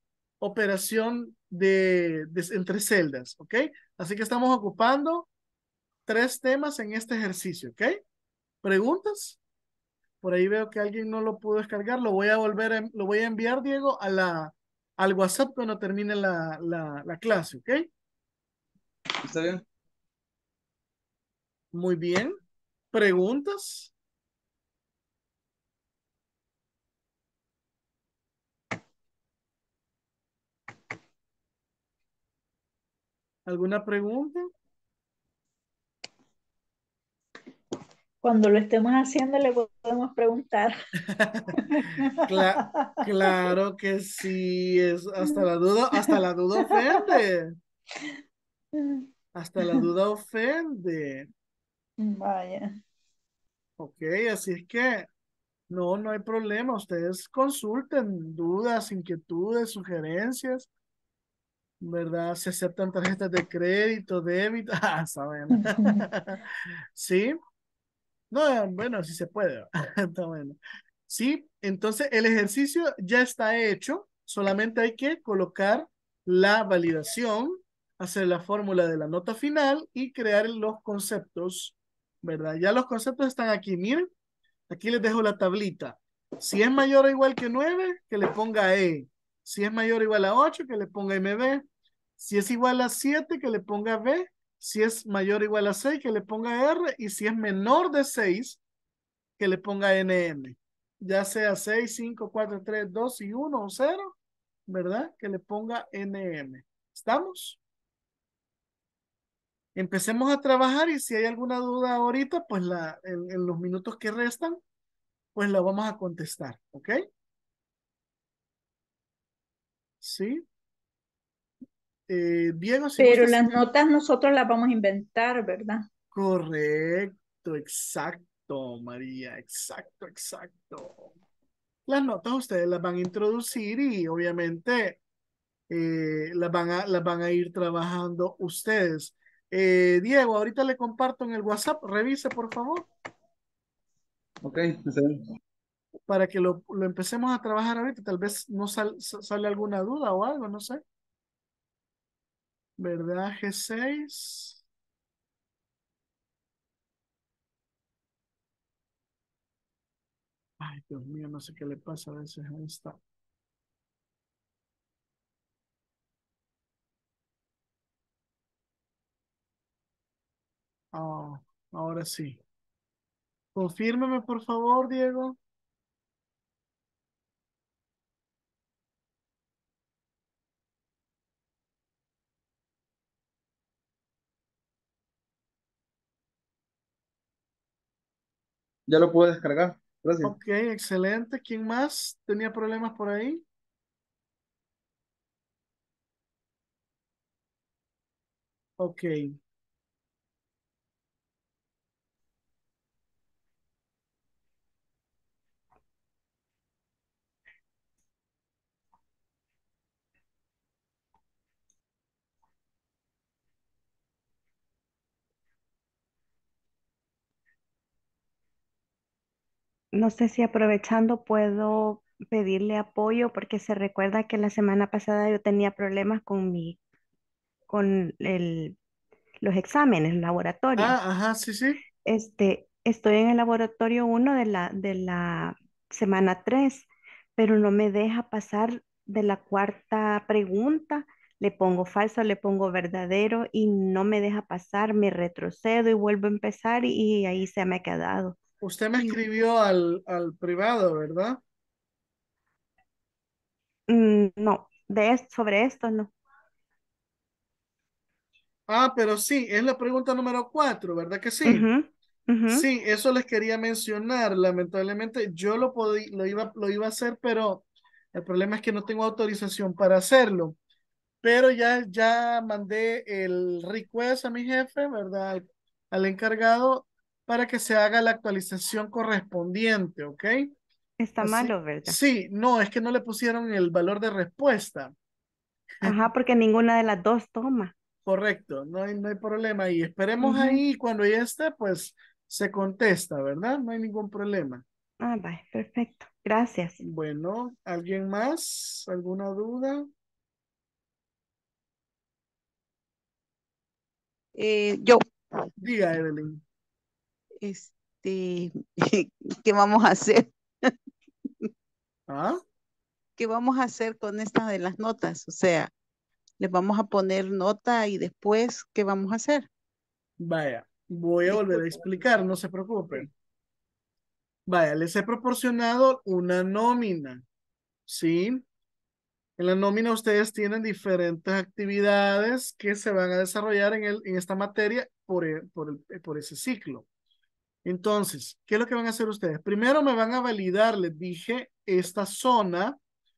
operación de, entre celdas, ¿ok? Así que estamos ocupando tres temas en este ejercicio, ¿ok? ¿Preguntas? Por ahí veo que alguien no lo pudo descargar. Lo voy a volver, a, lo voy a enviar, Diego, a la, al WhatsApp cuando termine la, la, la clase, ¿ok? Está bien. Muy bien. ¿Preguntas? ¿Alguna pregunta? Cuando lo estemos haciendo le podemos preguntar. Cla- claro que sí, es hasta la duda, hasta la duda ofende. Hasta la duda ofende. Vaya. Ok, así es que no, no hay problema. Ustedes consulten dudas, inquietudes, sugerencias. ¿Verdad? Se aceptan tarjetas de crédito, débito. Ah, saben. Sí. No, bueno, sí se puede. Está bueno. Sí, entonces el ejercicio ya está hecho. Solamente hay que colocar la validación, hacer la fórmula de la nota final y crear los conceptos, ¿verdad? Ya los conceptos están aquí. Miren, aquí les dejo la tablita. Si es mayor o igual que 9, que le ponga E. Si es mayor o igual a 8, que le ponga MB. Si es igual a 7, que le ponga B. Si es mayor o igual a 6, que le ponga R. Y si es menor de 6, que le ponga NM. Ya sea 6, 5, 4, 3, 2 y 1 o 0, ¿verdad? Que le ponga NM. ¿Estamos? Empecemos a trabajar y si hay alguna duda ahorita, pues en, en los minutos que restan, pues la vamos a contestar, ¿ok? Sí. Eh, Diego, si Pero las notas nosotros las vamos a inventar, ¿verdad? Correcto, exacto, María, exacto, exacto. Las notas ustedes las van a introducir y obviamente eh, las van a, las van a ir trabajando ustedes. Eh, Diego, ahorita le comparto en el WhatsApp, revise por favor, Ok, para que lo, lo empecemos a trabajar ahorita. Tal vez no sal- sa- sale alguna duda o algo, no sé. ¿Verdad? G6. Ay, Dios mío, no sé qué le pasa a veces. Ahí está. Ah, ahora sí. Confírmeme, por favor, Diego. Ya lo puedo descargar. Gracias. Ok, excelente. ¿Quién más tenía problemas por ahí? Ok. No sé si aprovechando puedo pedirle apoyo porque se recuerda que la semana pasada yo tenía problemas con mi, con el, los exámenes, laboratorio. Ah, ajá, sí, sí. Este, estoy en el laboratorio 1 de la, de la semana 3, pero no me deja pasar de la cuarta pregunta. Le pongo falso, le pongo verdadero y no me deja pasar. Me retrocedo y vuelvo a empezar y, y ahí se me ha quedado. Usted me escribió al, al privado, ¿verdad? Mm, no, de sobre esto no. Ah, pero sí, es la pregunta número cuatro, ¿verdad que sí? Sí, eso les quería mencionar. Lamentablemente yo lo podí, lo iba, lo iba a hacer, pero el problema es que no tengo autorización para hacerlo. Pero ya, ya mandé el request a mi jefe, ¿verdad? Al, al encargado para que se haga la actualización correspondiente, ¿ok? Está Así- malo, ¿verdad? Sí, no, es que no le pusieron el valor de respuesta. Ajá, porque ninguna de las dos toma. Correcto, no hay, no hay problema. Y esperemos ahí cuando ya esté, pues se contesta, ¿verdad? No hay ningún problema. Ah, vale, perfecto. Gracias. Bueno, ¿alguien más? ¿Alguna duda? Eh, yo, Diga, Evelyn. Este, ¿qué vamos a hacer? ¿Ah? ¿Qué vamos a hacer con esta de las notas? O sea, les vamos a poner nota y después, ¿qué vamos a hacer? Vaya, voy a volver a explicar, no se preocupen. Vaya, les he proporcionado una nómina, ¿sí? En la nómina ustedes tienen diferentes actividades que se van a desarrollar en, el, en esta materia por, e- por, el- por ese ciclo. Entonces, ¿qué es lo que van a hacer ustedes? Primero me van a validar, les dije, esta zona